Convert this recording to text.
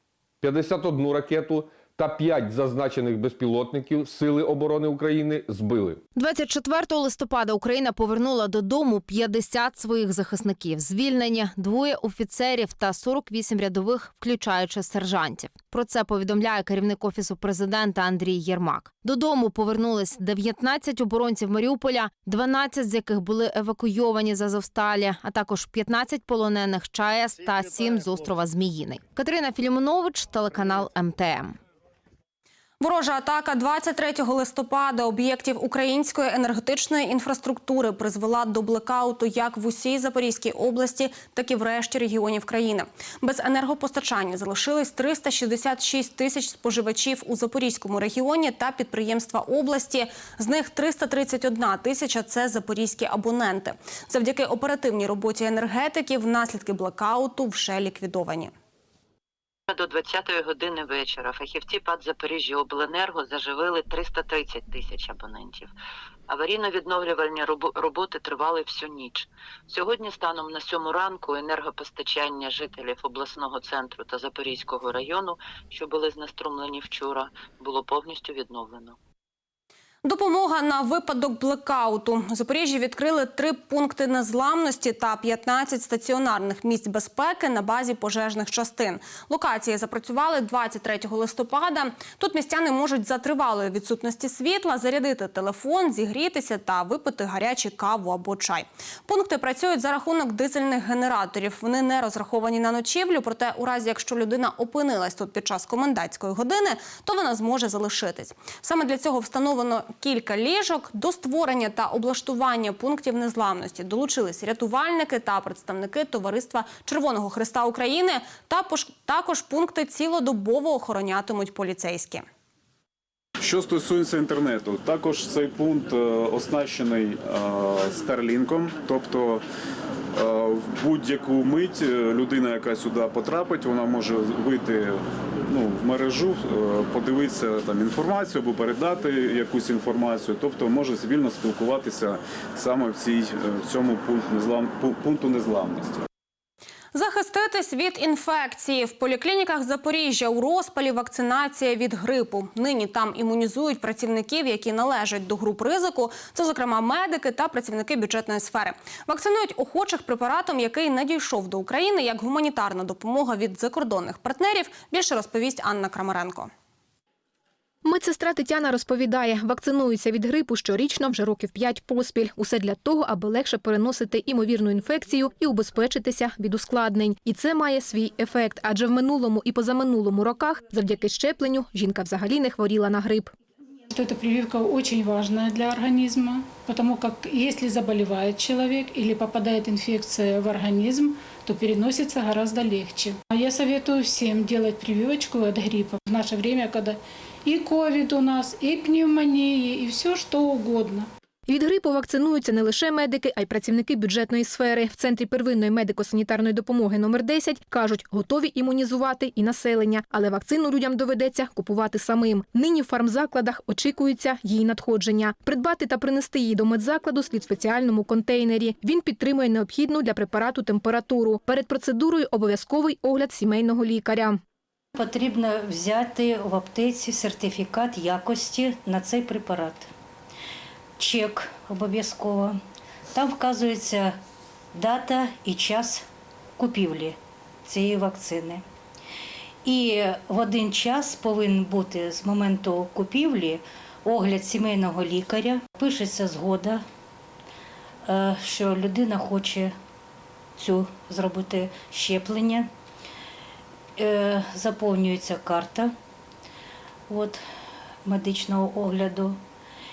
51 ракету та 5 зазначених безпілотників Сили оборони України збили. 24 листопада Україна повернула додому 50 своїх захисників. Звільнені двоє офіцерів та 48 рядових, включаючи сержантів. Про це повідомляє керівник офісу президента Андрій Єрмак. Додому повернулись 19 оборонців Маріуполя, 12 з яких були евакуйовані з Азовсталі, а також 15 полонених ЧАЕС та 7 з острова Зміїний. Катерина Філімонович, телеканал МТМ. Ворожа атака 23 листопада об'єктів української енергетичної інфраструктури призвела до блекауту як в усій Запорізькій області, так і в решті регіонів країни. Без енергопостачання залишились 366 тисяч споживачів у Запорізькому регіоні та підприємства області. З них 331 тисяча це запорізькі абоненти. Завдяки оперативній роботі енергетиків наслідки блекауту вже ліквідовані. До 20-ї години вечора фахівці ПАД Запоріжжя Обленерго заживили 330 тисяч абонентів. Аварійно-відновлювальні роботи тривали всю ніч. Сьогодні, станом на сьому ранку, енергопостачання жителів обласного центру та Запорізького району, що були знеструмлені вчора, було повністю відновлено. Допомога на випадок блекауту. Запоріжжі відкрили три пункти незламності та 15 стаціонарних місць безпеки на базі пожежних частин. Локації запрацювали 23 листопада. Тут містяни можуть за тривалої відсутності світла зарядити телефон, зігрітися та випити гарячу каву або чай. Пункти працюють за рахунок дизельних генераторів. Вони не розраховані на ночівлю, проте у разі, якщо людина опинилась тут під час комендантської години, то вона зможе залишитись. Саме для цього встановлено кілька ліжок. До створення та облаштування пунктів незламності долучились рятувальники та представники товариства Червоного Христа України. Та також пункти цілодобово охоронятимуть поліцейські. Що стосується інтернету, також цей пункт е, оснащений е, Starlink, тобто е, в будь-яку мить е, людина, яка сюди потрапить, вона може вийти ну, в мережу, е, подивитися там інформацію або передати якусь інформацію, тобто може вільно спілкуватися саме в цій е, в цьому пункту незламності. Захиститись від інфекції в поліклініках Запоріжжя у розпалі вакцинація від грипу. Нині там імунізують працівників, які належать до груп ризику. Це, зокрема, медики та працівники бюджетної сфери. Вакцинують охочих препаратом, який надійшов до України як гуманітарна допомога від закордонних партнерів. Більше розповість Анна Крамаренко. Медсестра Тетяна розповідає, вакцинуються від грипу щорічно вже років п'ять поспіль. Усе для того, аби легше переносити імовірну інфекцію і убезпечитися від ускладнень. І це має свій ефект, адже в минулому і позаминулому роках, завдяки щепленню, жінка взагалі не хворіла на грип. эта прививка очень важная для организма, потому как если заболевает человек или попадает инфекция в организм, то переносится гораздо легче. Я советую всем делать прививочку от гриппа. В наше время, когда и ковид у нас, и пневмонии, и все что угодно. Від грипу вакцинуються не лише медики, а й працівники бюджетної сфери. В центрі первинної медико-санітарної допомоги номер 10 кажуть, готові імунізувати і населення, але вакцину людям доведеться купувати самим. Нині в фармзакладах очікується її надходження. Придбати та принести її до медзакладу слід в спеціальному контейнері. Він підтримує необхідну для препарату температуру. Перед процедурою обов'язковий огляд сімейного лікаря. Потрібно взяти в аптеці сертифікат якості на цей препарат. Чек обов'язково. Там вказується дата і час купівлі цієї вакцини. І в один час повинен бути з моменту купівлі огляд сімейного лікаря, пишеться згода, е, що людина хоче цю зробити щеплення. Е, заповнюється карта от, медичного огляду,